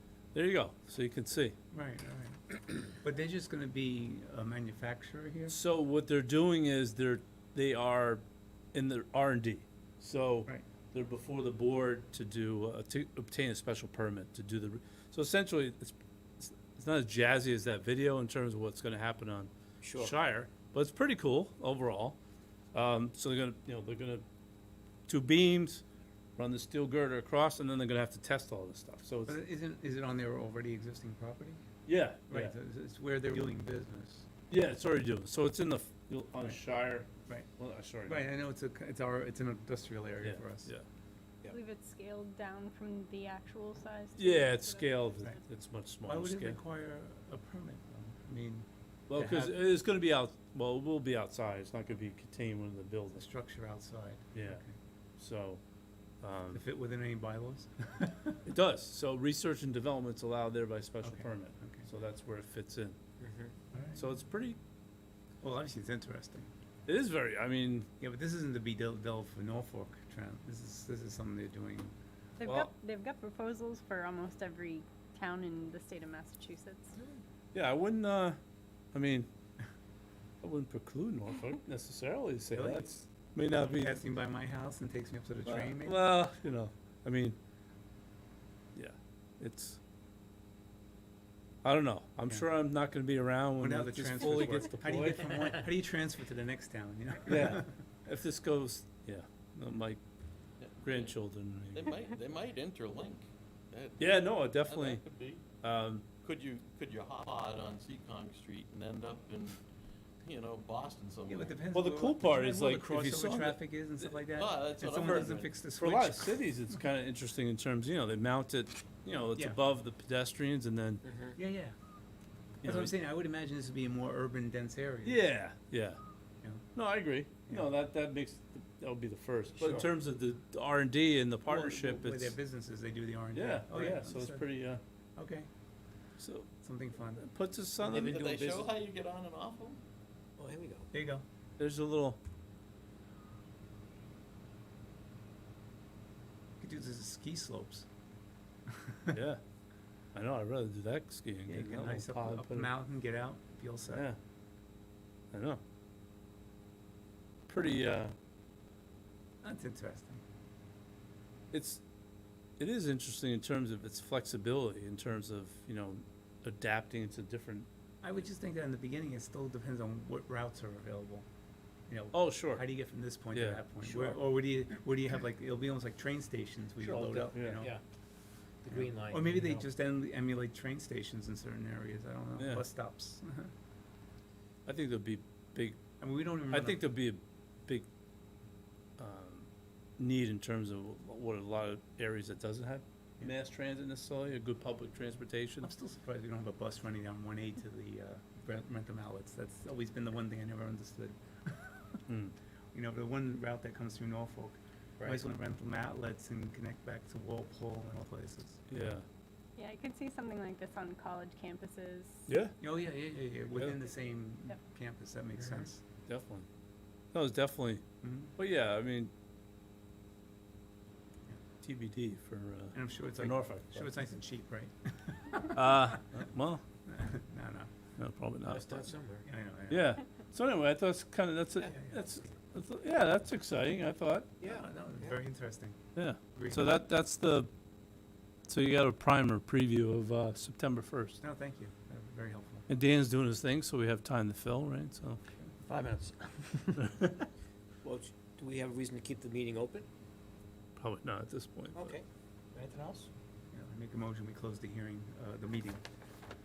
There you go, so you can see. Right, right. But they're just gonna be a manufacturer here? So what they're doing is they're, they are in the R and D. So Right. they're before the board to do, uh, to obtain a special permit to do the, re- so essentially, it's, it's- it's not as jazzy as that video in terms of what's gonna happen on Sure. Shire, but it's pretty cool overall. Um, so they're gonna, you know, they're gonna, two beams, run the steel girder across, and then they're gonna have to test all this stuff, so it's, But isn't, is it on their already existing property? yeah, yeah. Right, so it's- it's where they're doing business. Yeah, it's already doing, so it's in the, f- you'll- on Right. Shire, Right, well, uh, sorry. right, I know it's a, c- it's our, it's an industrial area Yeah, for us. Yeah, Yeah. I believe it's scaled down from the actual size. to- yeah, it's to the- scaled, Right. it's much Why smaller would it scale. require a permit though? I mean, Well, to because have- it's gonna be out, well, it will be outside, it's not gonna be contained within the building, the structure outside. yeah, Okay. so, um, To fit within any bylaws? it does, so research and development's allowed there by special Okay, permit, okay. so that's where it fits in. Mhm. All right. So it's pretty, Well, obviously it's interesting. it is very, I mean, Yeah, but this isn't the Be Del Del for Norfolk, Trent. This is, this is something they're doing. They've Well- got, they've got proposals for almost every town in the state of Massachusetts. Mm-hmm. yeah, I wouldn't, uh, I mean, I wouldn't preclude Norfolk necessarily to say Really? that, may not be. Passing by my house and takes me up to the Well, train maybe? Well, you know, I mean, yeah, it's. I don't know. I'm Yeah. sure I'm not going to be around Well, when now that- the this transfers fully work. gets How do you deployed. get from one, how do you transfer to the next town, you know? Yeah, if this goes, yeah, no, my Yeah, they- grandchildren. They maybe. might, they might interlink. That- Yeah, no, it that- that definitely. could be. Um, Could you, could you hot on Seccong Street and end up in, you know, Boston Yeah, somewhere? but it depends. Well, the what- cool part depends is, what like, if you the saw crossover the- traffic is and stuff like that. Ah, that's And what I'm someone doesn't wondering. fix the for a switch. lot of cities, it's kind of interesting in terms, you know, they mount it, you know, it's Yeah. above the pedestrians and then. Mhm. Yeah, yeah. you That's what know, I'm saying. I would imagine this would be a more urban dense area. Yeah, yeah. Yeah. No, I agree. Yeah. No, that, that makes, that would be the first. But in Sure. terms of the the R and D and the Well, partnership, Where their it's, businesses, they do the R and D. yeah, oh yeah, so it's pretty, uh, Okay, so something fun. it puts us on, They've the- been Did doing they show business- how you get on and off them? Oh, here we go. There you go. there's a little, You could do this as ski slopes. yeah. I know, I'd rather do that skiing. Yeah, than you that get little nice up, pod, up put it- mountain, get out, be all set. Yeah. I know. Pretty, uh, That's interesting. it's, it is interesting in terms of its flexibility, in terms of, you know, adapting to different, I would just think that in the beginning, it still depends on what routes are available. You know, oh, sure. how do you get from this point to Yeah, that point? sure. Where, or where do you, where do you have like, it'll be almost like train stations where you Sure, load yeah, up, you yeah. know? Yeah. The Yeah. green line. Or maybe you they know. just em- emulate train stations in certain areas, I don't Yeah. know, bus stops. I think there'll be big I mean, we don't even. I run a- think there'll be a big um, need in terms of what a lot of areas that doesn't have Yeah. mass transit necessarily, a good public transportation. I'm still surprised we don't have a bus running down one eight to the, uh, Brent- Rentham outlets, that's always been the one thing I never understood. Mm. You know, the one route that comes through Norfolk, might as well have Rentham outlets and connect back to Walpole and all places. Yeah. Yeah, I could see something like this on college campuses. Yeah. Oh, yeah, yeah, yeah, yeah, within the same Yep. campus, that makes Mhm. sense. Definitely. No, it's definitely. Mhm. But yeah, I mean, TBD for uh, And I'm sure it's for like, Norfolk. sure it's nice and cheap, right? Uh, well, No, no, no, probably I not. start somewhere. I know, I know. Yeah. So anyway, I thought it's kind of that's a, Yeah, yeah, yeah. that's, that's yeah that's exciting. I thought Yeah. No, no, yeah. very interesting. yeah. Agree. So that that's the. So you got a primer preview of uh, September first. No, thank you. That was Very helpful. And Dan's doing his thing, so we have time to fill, right? So, Five minutes. Well, sh- do we have a reason to keep the meeting open? probably not at this point. but- Okay. Anything else? Yeah, I make a motion, we close the hearing, uh, the meeting